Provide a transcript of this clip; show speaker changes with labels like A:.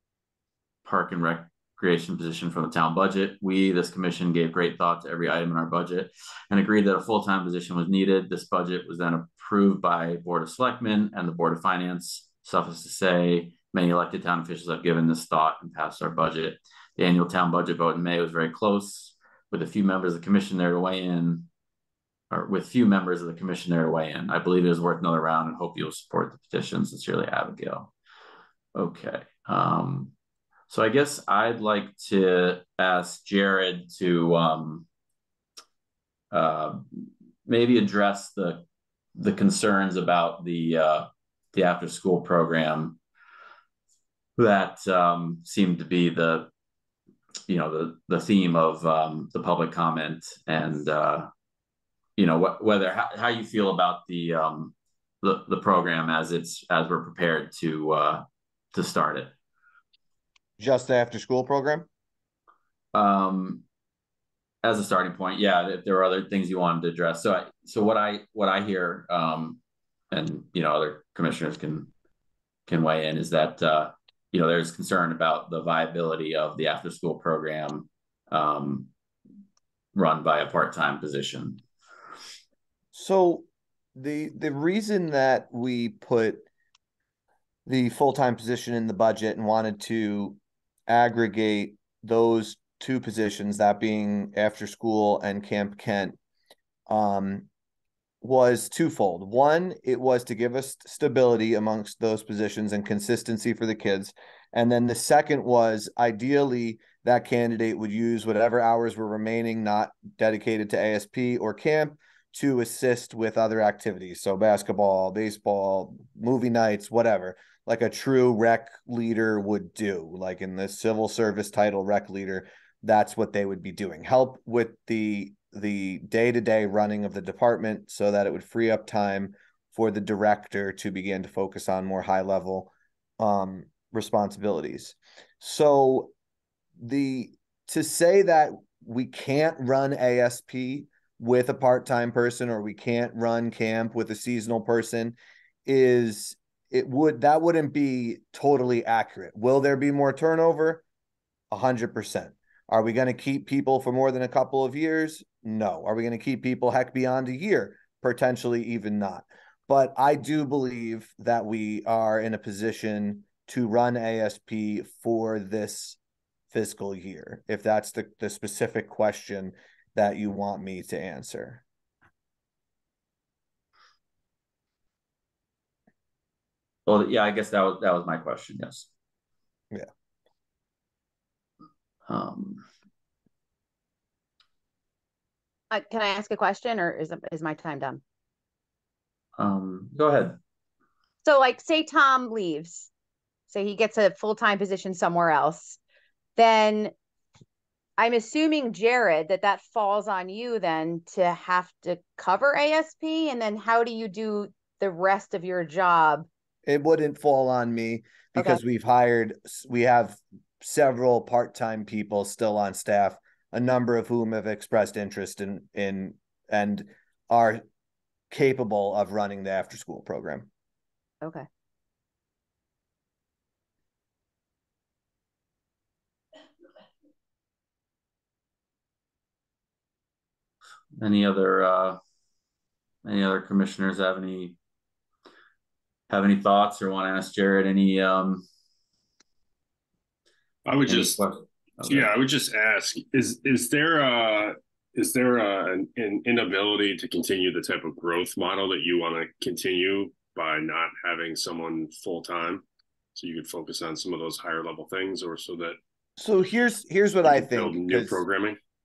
A: park and recreation position from the town budget. We, this commission, gave great thought to every item in our budget and agreed that a full-time position was needed. This budget was then approved by Board of Selectmen and the Board of Finance. Suffice to say, many elected town officials have given this thought and passed our budget. The annual town budget vote in May was very close with a few members of the commission there to weigh in, or with few members of the commission there to weigh in. I believe it is worth another round and hope you'll support the petition. Sincerely, Abigail. Okay. Um, so I guess I'd like to ask Jared to um, uh, maybe address the the concerns about the uh, the after school program that um, seem to be the you know the the theme of um, the public comment and uh, you know wh- whether how, how you feel about the um, the the program as it's as we're prepared to uh, to start it.
B: Just the after school program.
A: Um, as a starting point, yeah. If there are other things you wanted to address, so I so what I what I hear, um, and you know other commissioners can can weigh in is that uh, you know, there's concern about the viability of the after school program um, run by a part-time position.
B: So the the reason that we put the full-time position in the budget and wanted to aggregate those two positions, that being after school and Camp Kent, um, was twofold. One, it was to give us stability amongst those positions and consistency for the kids. And then the second was ideally that candidate would use whatever hours were remaining not dedicated to ASP or camp to assist with other activities. So basketball, baseball, movie nights, whatever, like a true rec leader would do. Like in the civil service title rec leader, that's what they would be doing. Help with the the day-to-day running of the department so that it would free up time for the director to begin to focus on more high level um, responsibilities so the to say that we can't run asp with a part-time person or we can't run camp with a seasonal person is it would that wouldn't be totally accurate. Will there be more turnover? A hundred percent. Are we going to keep people for more than a couple of years? No. Are we going to keep people heck beyond a year? Potentially even not. But I do believe that we are in a position to run ASP for this fiscal year, if that's the, the specific question that you want me to answer.
A: Well, yeah, I guess that was that was my question. Yes.
B: Yeah.
A: Um.
C: Uh, can I ask a question, or is is my time done?
A: Um. Go ahead.
C: So, like, say Tom leaves, say he gets a full time position somewhere else, then I'm assuming Jared that that falls on you then to have to cover ASP, and then how do you do the rest of your job?
B: It wouldn't fall on me because
C: Okay.
B: we've hired, we have several part-time people still on staff, a number of whom have expressed interest in, in, and are capable of running the after-school program.
C: Okay.
A: Any other uh any other commissioners have any have any thoughts or want to ask Jared any um
D: I would
A: any
D: just,
A: questions? Okay.
D: yeah, I would just ask, is, is there a, is there a, an, an inability to continue the type of growth model that you want to continue by not having someone full-time? So you could focus on some of those higher level things or so that
B: So here's, here's what I think.
D: new programming?